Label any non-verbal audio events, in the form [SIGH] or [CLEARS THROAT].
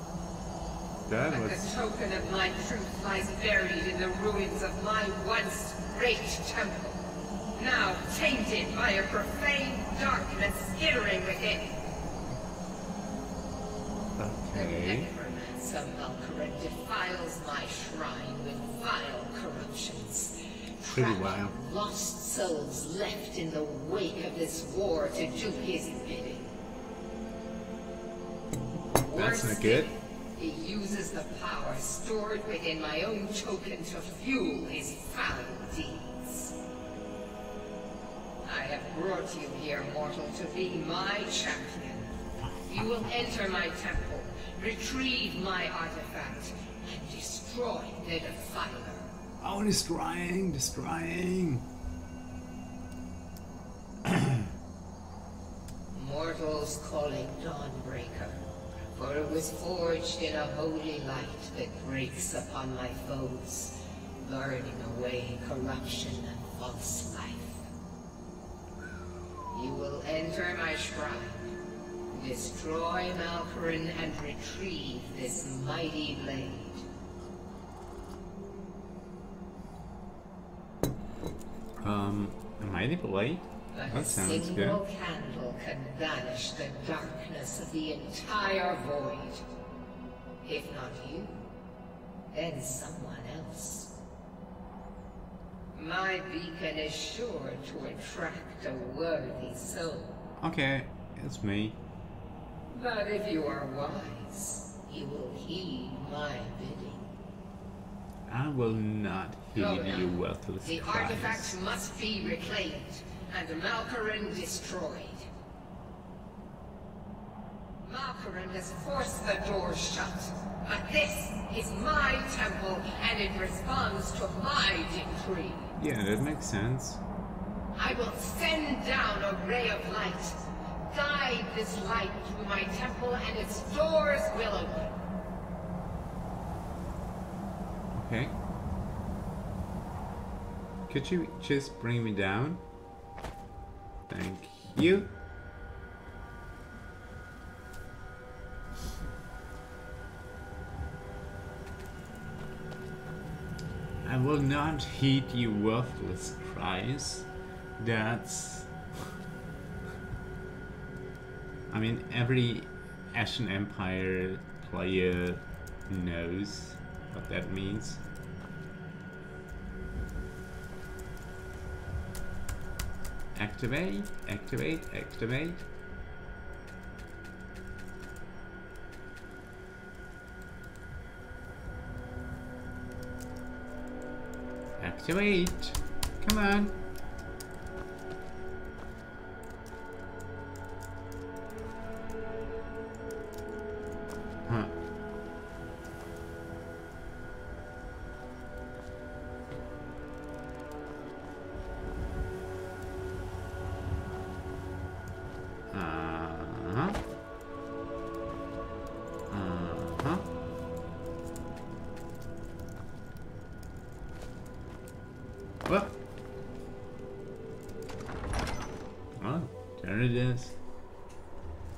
That But the token of my truth lies buried in the ruins of my once great temple. Now tainted by a profane darkness skittering within. Okay. necromancer Malkoran defiles my shrine with vile corruptions. Pretty wild. Lost souls left in the wake of this war to do his bidding. That's not good. He uses the power stored within my own token to fuel his foul deeds. I have brought you here, mortal, to be my champion. You will enter my temple, retrieve my artifact, and destroy the Defiler. Oh, destroying, destroying. [CLEARS THROAT] Mortals calling Dawnbreaker, for it was forged in a holy light that breaks upon my foes, burning away corruption and false life. You will enter my shrine, destroy Malkoran, and retrieve this mighty blade. Um, a mighty blade. But a That sounds good. single candle can banish the darkness of the entire void. If not you, then someone else. My beacon is sure to attract a worthy soul. Okay, it's me. But if you are wise, you will heed my bidding. I will not heed oh, you worthless The cries. artifact must be reclaimed, and Malkoran destroyed. Malkoran has forced the doors shut, but this is my temple, and it responds to my decree. Yeah, that makes sense. I will send down a ray of light, guide this light through my temple, and its doors will open. Okay. Could you just bring me down? Thank you. I will not heed you worthless cries. That's. I mean, every Ashen Empire player knows what that means. Activate, activate, activate. Activate. Come on.